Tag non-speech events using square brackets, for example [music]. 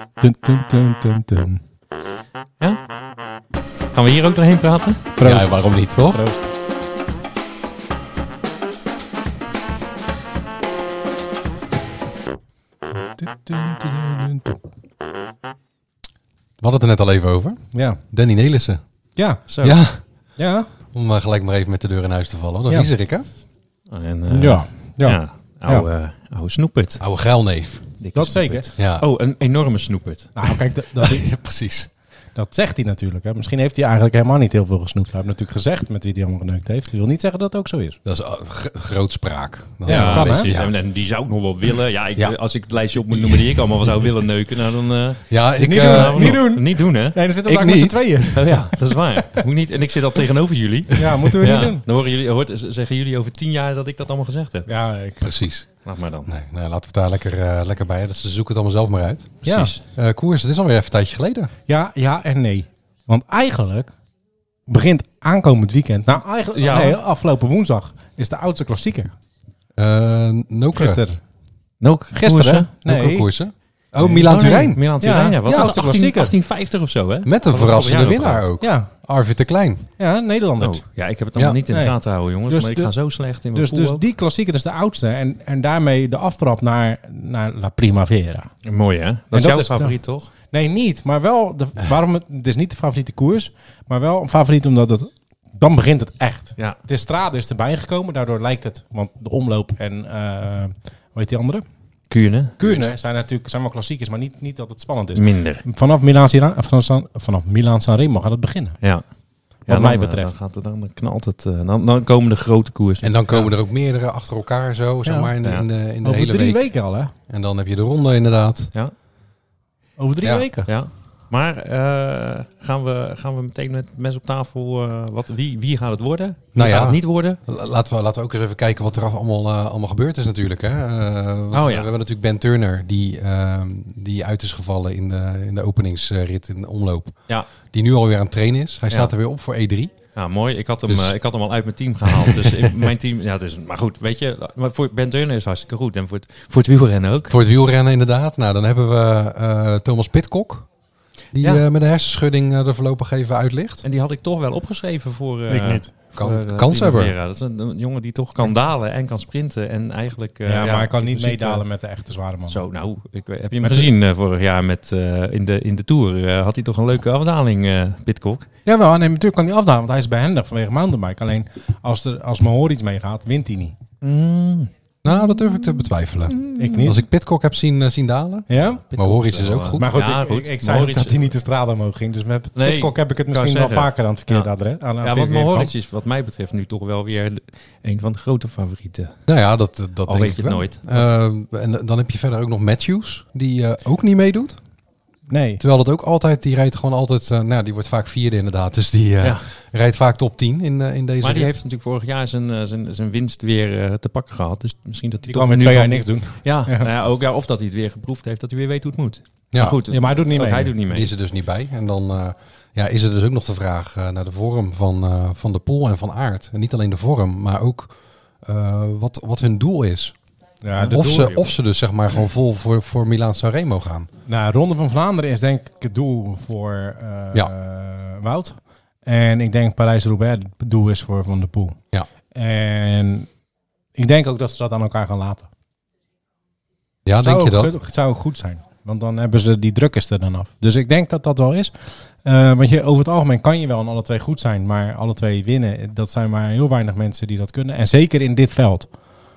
Dun, dun, dun, dun, dun. Ja? Gaan we hier ook doorheen praten? Ja, waarom niet toch? Proost. Dun, dun, dun, dun, dun. We hadden het er net al even over. Ja, Danny Nelissen. ja, Zo. Ja, ja. om maar gelijk maar even met de deur in huis te vallen. Dat Ja. is Rick hè? En, eh, ja, ja, Oude, eh, oude snoepert. Oude geilneef. Dikke dat snoepert. zeker. Ja, Oh, een enorme snoepert. Nou, kijk, dat, dat, [laughs] ja precies. dat zegt hij natuurlijk. Hè. Misschien heeft hij eigenlijk helemaal niet heel veel gesnoept. Hij heeft natuurlijk gezegd met wie hij allemaal geneukt heeft. Dat wil niet zeggen dat het ook zo is. Dat is eh, gro- grootspraak. Dat Ja, is kan, een hè? beetje- En, en die zou ik nog wel willen. Ja, ik, eh, Ja. als ik het lijstje op moet noemen die ik allemaal zou willen neuken, nou dan... eh, Ja, ik... Niet eh, doen, nou, niet nog- doen. Niet doen, [laughs] hè? Nee, dan Ik zitten we vaak met z'n niet. tweeën. Oh ja, dat is waar. Moet niet. En ik zit al tegenover jullie. Ja, moeten we Ja, niet doen. dan horen jullie, hoort, zeggen jullie over tien jaar dat ik dat allemaal gezegd heb. Ja, ik, Precies. Laat maar dan. Nee, nou, laten we het daar lekker, eh, lekker bij. Dus ze zoeken het allemaal zelf maar uit. ja. Precies. Eh, koers, het is alweer even een tijdje geleden. ja, ja en nee. Want eigenlijk begint aankomend weekend. Nou, eigenlijk Ja. nee, afgelopen woensdag is de oudste klassieker. Eh Nokere. Gisteren. Ook Gisteren? hè? Nee. Nee. koersen. Oh, Milaan Turijn. Milan Turijn, Ja, ja. Wat ja, was dat is dat? de 18, klassieker. 1850 of zo, hè? Met een Hadden we verrassende vorig jaar winnaar over ook. Ja, Arvid de Klein. ja Nederlanders. Oh, ja, ik heb het allemaal Ja. niet in de Nee. gaten houden, jongens. Dus maar ik de- ga zo slecht in mijn Dus, pool dus ook. die klassieker is de oudste. En, en daarmee de aftrap naar, naar La Primavera. Mooi, hè? Dat dat is jouw is- favoriet, toch? Nee, niet. Maar wel, de, waarom het, het is niet de favoriete koers, maar wel een favoriet omdat het, dan begint het echt. Ja. De strade is erbij gekomen, daardoor lijkt het, want de omloop en, eh hoe heet die andere? Kuurne? dus Kuurne zijn natuurlijk, zijn wel klassiekers, maar niet, niet dat het spannend is. Minder. Vanaf Milaan, Sira- van San- vanaf Milaan Sanremo gaat het beginnen. Ja. Wat mij betreft. Dan, gaat het, dan knalt het. eh, dan, dan komen de grote koersen. En dan komen er ook meerdere achter elkaar zo, zeg Ja. maar, in de, Ja. in de, in de Over hele drie week. weken al, hè? En dan heb je de ronde inderdaad. Ja, Over drie Ja. weken. ja. Maar eh, gaan, we, gaan we meteen met mes op tafel... eh, wat, wie, wie gaat het worden? Wie Nou ja. gaat het niet worden? La- Laten we, laten we ook eens even kijken wat er af- allemaal, eh, allemaal gebeurd is natuurlijk. Hè? Eh, want Oh, ja. We hebben natuurlijk Ben Turner, die, ehm, die uit is gevallen in de, in de openingsrit in de omloop. Ja. Die nu alweer aan het trainen is. Hij Ja. staat er weer op voor E E3. Ja, mooi. Ik had hem, Dus- eh, ik had hem al uit mijn team gehaald. dus ik- [laughs] mijn team... Ja, het is, maar goed, weet je... Maar voor Ben Turner is hartstikke goed. En voor het, voor het wielrennen ook. Voor het wielrennen inderdaad. Nou, dan hebben we eh, Thomas Pitcock. Die Ja. eh, met een hersenschudding eh, er voorlopig even uit ligt. En die had ik toch wel opgeschreven voor... eh, Kan, voor, eh, kans hebben. Primavera. Dat is een, een jongen die toch kan dalen en kan sprinten. En eigenlijk... eh, ja, maar hij kan in niet principe- meedalen met de echte zware man. Zo, nou, ik, weet- heb je hem Met de- gezien eh, vorig jaar met, eh, in, de, in de Tour? eh, had hij toch een leuke afdaling, eh Pitcock? Jawel, nee, natuurlijk kan hij afdalen, want hij is behendig vanwege mountainbike. Alleen als, er, als Mohoric meegaat, wint hij niet. Nou, dat durf ik te betwijfelen. Mm-hmm. Ik Als niet. ik Pitcock heb zien, eh, zien dalen. Ja? Maar Horits is ook goed. Maar goed, Ja, ik, goed. ik, ik zei ook Mohoric- dat hij niet de straat omhoog ging. Dus met Nee, Pitcock heb ik het ik misschien wou wel zeggen. vaker aan het verkeerde Ja. adres. Aan, aan Ja, het want verkeerde Mohoric kant. is wat mij betreft nu toch wel weer de- een van de grote favorieten. Nou ja, dat, dat Al denk weet ik je wel. het nooit. Eh, en dan heb je verder ook nog Matthews, die eh, ook niet meedoet. Nee. Terwijl dat ook altijd, die rijdt gewoon altijd, eh, nou die wordt vaak vierde inderdaad. Dus die eh, Ja. rijdt vaak top 10 in, eh, in deze Maar die rit. heeft natuurlijk vorig jaar zijn, eh, zijn, zijn winst weer eh, te pakken gehad. Dus misschien dat hij Die kan toch weer nu twee jaar van- niks doen. Ja, nou ja, ook, ja, of dat hij het weer geproefd heeft, dat hij weer weet hoe het moet. ja, Maar goed, Ja, maar hij doet niet ook mee. hij doet niet mee. Die is er dus niet bij. En dan eh, ja, is er dus ook nog de vraag eh, naar de vorm van, eh, van de pool en van aard. En niet alleen de vorm, maar ook eh, wat, wat hun doel is. Ja, de of, doel- ze, of ze dus zeg maar gewoon vol voor, voor Milaan Sanremo gaan. Nou, Ronde van Vlaanderen is denk ik het doel voor eh, Ja. eh, Wout. En ik denk Parijs-Roubaix het doel is voor Van der Poel. Ja. En ik denk ook dat ze dat aan elkaar gaan laten. Ja, denk je Zou dat? ook goed- zou ook goed zijn. Want dan hebben ze die druk is er dan af. Dus ik denk dat dat wel is. Eh, want je, over het algemeen kan je wel aan alle twee goed zijn. Maar alle twee winnen, dat zijn maar heel weinig mensen die dat kunnen. En zeker in dit veld.